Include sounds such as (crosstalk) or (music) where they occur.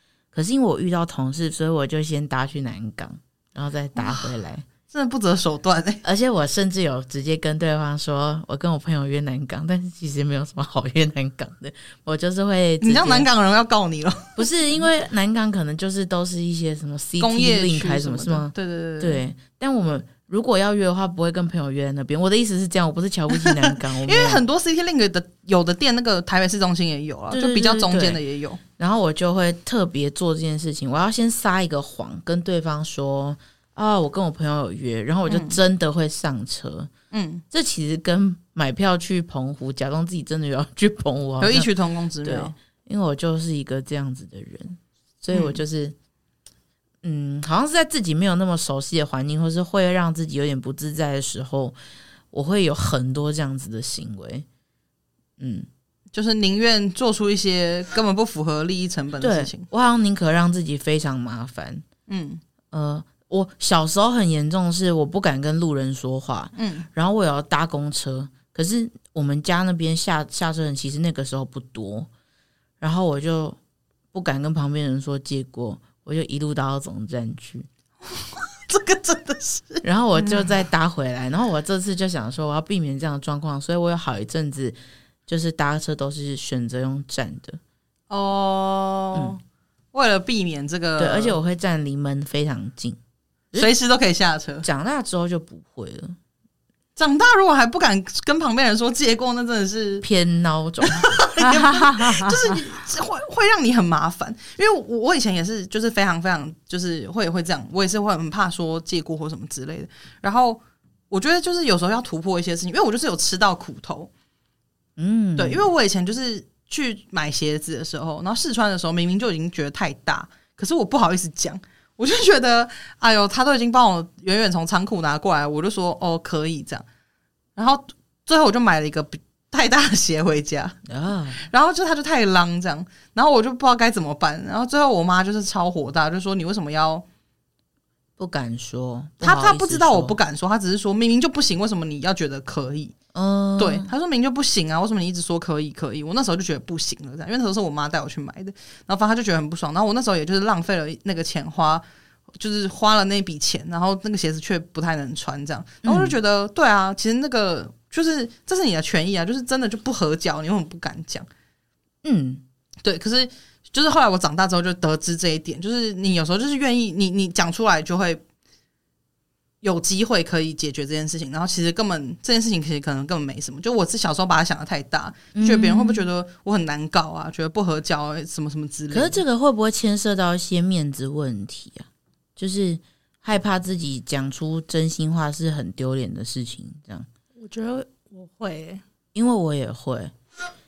可是因为我遇到同事，所以我就先搭去南港，然后再搭回来。真的不择手段哎、而且我甚至有直接跟对方说，我跟我朋友约南港，但是其实没有什么好约南港的，我就是会 (laughs) 直你让接南港人要告你了，不是因为南港可能就是都是一些什么 CT 工业 link 区还是什什么么的是吗？对对对，对，但我们如果要约的话，不会跟朋友约在那边。我的意思是这样，我不是瞧不起 (laughs) 南港，我没因有为很多 CT Link 的有的店，那个台北市中心也有啊，对就对比较对对中间对的也有。然后我就会特别做这件事情，我要先撒一个谎，跟对方说啊，我跟我朋友有约，然后我就嗯真的会上车。嗯，这其实跟买票去澎湖，假装自己真的有要去澎湖，好有像异曲同工之哦对妙。，因为我就是一个这样子的人，所以我就是。嗯好像是在自己没有那么熟悉的环境，或是会让自己有点不自在的时候，我会有很多这样子的行为。嗯，就是宁愿做出一些根本不符合利益成本的对事情。，我好像宁可让自己非常麻烦。嗯呃，我小时候很严重，是我不敢跟路人说话，嗯，然后我也要搭公车，可是我们家那边下下车人其实那个时候不多，然后我就不敢跟旁边人说借过，我就一路搭到总站去， (laughs) 这个真的是然后我就再搭回来，然后我这次就想说我要避免这样的状况，所以我有好一阵子就是搭车都是选择用站的，嗯哦。为了避免这个，对，而且我会站离门非常近，随时都可以下车。长大之后就不会了。长大如果还不敢跟旁边人说借过，那真的是偏孬 (laughs) 种，就是会会让你很麻烦。因为我我以前也是，就是非常非常，就是会会这样，我也是会很怕说借过或什么之类的。然后我觉得就是有时候要突破一些事情，因为我就是有吃到苦头。嗯，对，因为我以前就是去买鞋子的时候，然后试穿的时候，明明就已经觉得太大，可是我不好意思讲，我就觉得，哎呦，他都已经帮我远远从仓库拿过来，我就说哦可以这样，然后最后我就买了一个比太大的鞋回家， (laughs) 啊，然后就他就太浪这样，然后我就不知道该怎么办，然后最后我妈就是超火大，就说你为什么要？不敢说，她好她意不思知道我说不，敢说，她只是说明明就不行，为什么你要觉得可以？嗯，对，，他说明就不行啊，为什么你一直说可以可以？我那时候就觉得不行了，这样，因为那时候是我妈带我去买的，然后反正他就觉得很不爽，然后我那时候也就是浪费了那个钱花，就是花了那笔钱，然后那个鞋子却不太能穿，这样，然后我就觉得，对啊，其实那个就是这是你的权益啊，就是真的就不合脚，你为什么不敢讲？嗯，对，可是就是后来我长大之后就得知这一点，就是你有时候就是愿意，你你讲出来就会。有机会可以解决这件事情，然后其实根本这件事情其实可能根本没什么，就我是小时候把它想的太大，觉得别人会不会觉得我很难搞啊，觉得不合交啊什么什么之类的。嗯可是这个会不会牵涉到一些面子问题啊？就是害怕自己讲出真心话是很丢脸的事情，这样，我觉得我会，因为我也会。